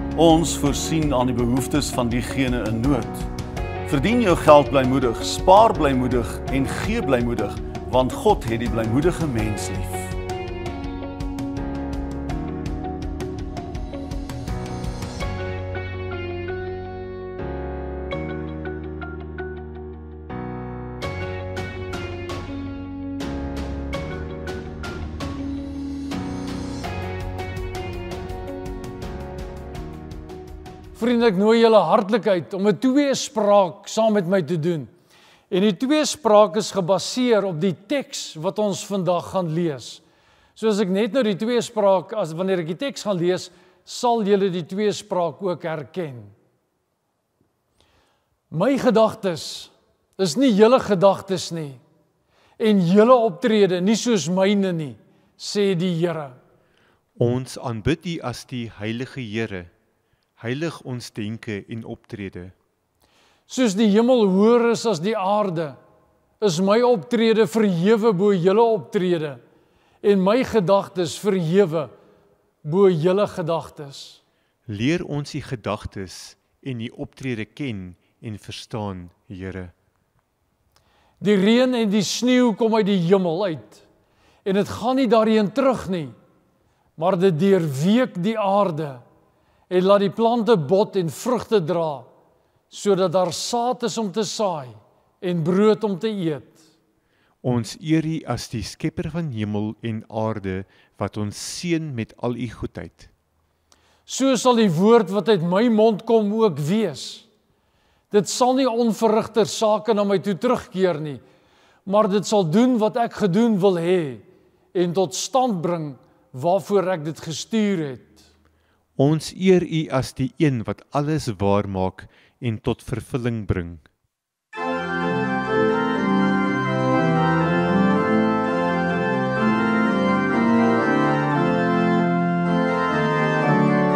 Ons voorsien aan die behoeftes van diegene in nood. Verdien jou geld blymoedig, spaar blymoedig en gee blymoedig, want God het die blymoedige mens lief. Vriende, ek nooi julle hartlik uit om 'n tweespraak saam met my te doen. En die tweespraak is gebaseer op die teks wat ons vandag gaan lees. So as ek net nou die tweespraak as wanneer ek die teks gaan lees, sal julle die tweespraak ook herken. My gedagtes is nie julle gedagtes nie en julle optrede nie soos myne nie, sê die Here. Ons aanbid U as die heilige Here. Heilig ons denke en optrede. Soos die hemel hoër is as die aarde, is my optrede verhewe bo julle optrede en my gedagtes verhewe bo julle gedagtes. Leer ons U gedagtes en U optrede ken en verstaan, Here. Die reën en die sneeu kom uit die hemel uit en dit gaan nie daarheen terug nie, maar dit deurweek die aarde en laat die plante bot en vrugte dra sodat daar saad is om te saai en brood om te eet. Ons eer U as die skepper van hemel en aarde wat ons seën met al U goedheid. So sal die woord wat uit my mond kom ook wees. Dit sal nie onverrigter sake na my toe terugkeer nie, maar dit sal doen wat ek gedoen wil hê en tot stand bring waarvoor ek dit gestuur het. Ons eer U as die een wat alles waar maak en tot vervulling bring.